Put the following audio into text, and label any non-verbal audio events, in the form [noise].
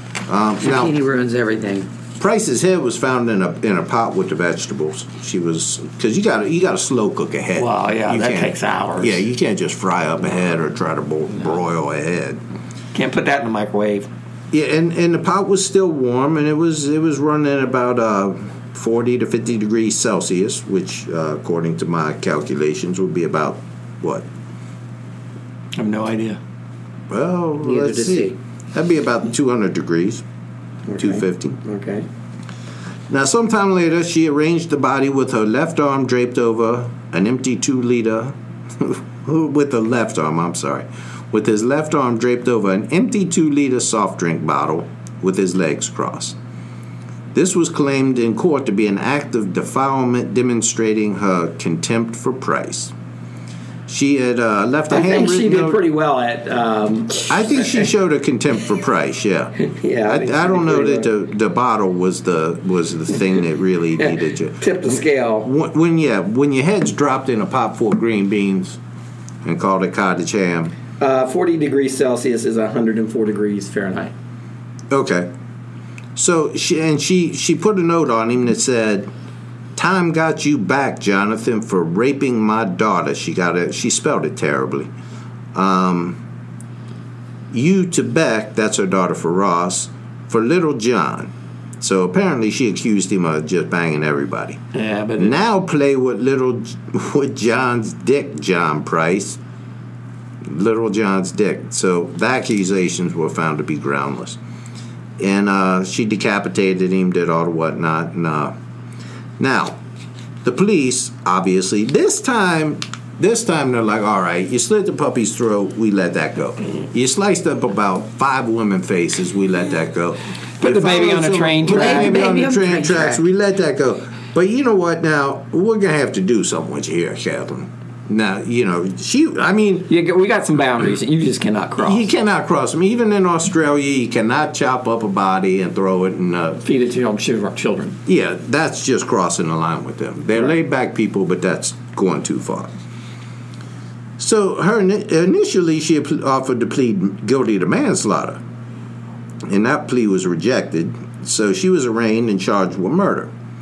Um, now, Zucchini ruins everything. Price's head was found in a in a pot with the vegetables. She was because you got to you got to slow cook a head. Well, yeah, You that can't- takes hours. Yeah, you can't just fry up a head or try to bo- broil a head. Can't put that in the microwave. Yeah, and, and the pot was still warm, and it was it was running at about uh, forty to fifty degrees Celsius, which uh, according to my calculations would be about what? I have no idea. Well, Neither let's does see. he. That'd be about two hundred degrees, two fifty. Okay. Now, sometime later, she arranged the body with her left arm draped over an empty two liter. [laughs] with the left arm, I'm sorry. With his left arm draped over an empty two liter soft drink bottle with his legs crossed. This was claimed in court to be an act of defilement demonstrating her contempt for Price. She had uh, left a I think handwritten she did note- pretty well at. Um, I think she showed a contempt for price. Yeah, [laughs] Yeah, I I, think I, she don't did know pretty that the, the bottle was the was the thing that really needed you. Tip the scale. When, when yeah, when your head's dropped in a pot full of green beans and called it cottage ham. Uh, 40 degrees Celsius is 104 degrees Fahrenheit. Okay, so she and she she put a note on him that said, "Time got you back, Jonathan, for raping my daughter." She got it. She spelled it terribly. Um, you to Beck, that's her daughter for Ross, for little John. So apparently she accused him of just banging everybody. Yeah, but it, Now play with little [laughs] with John's dick, John Price. Little John's dick. So the accusations were found to be groundless. And uh, she decapitated him, did all the whatnot. And, uh, now, the police obviously this time, this time they're like, all right, you slit the puppy's throat, we let that go. Mm-hmm. You sliced up about five women faces, we let that go. Put the You baby followed on a some- train put the track. baby on the train tracks, we let that go. But you know what? Now we're gonna have to do something with you here, Kathleen. Now you know she. I mean, you, g- we got some boundaries that you just cannot cross. you cannot cross them. Even in Australia, you cannot chop up a body and throw it in a Feed it to your chil- children. yeah, that's just crossing the line with them. They're Right. laid back people, but that's going too far. So her ini- initially she app- offered to plead guilty to manslaughter, and that plea was rejected. So she was arraigned and charged with murder.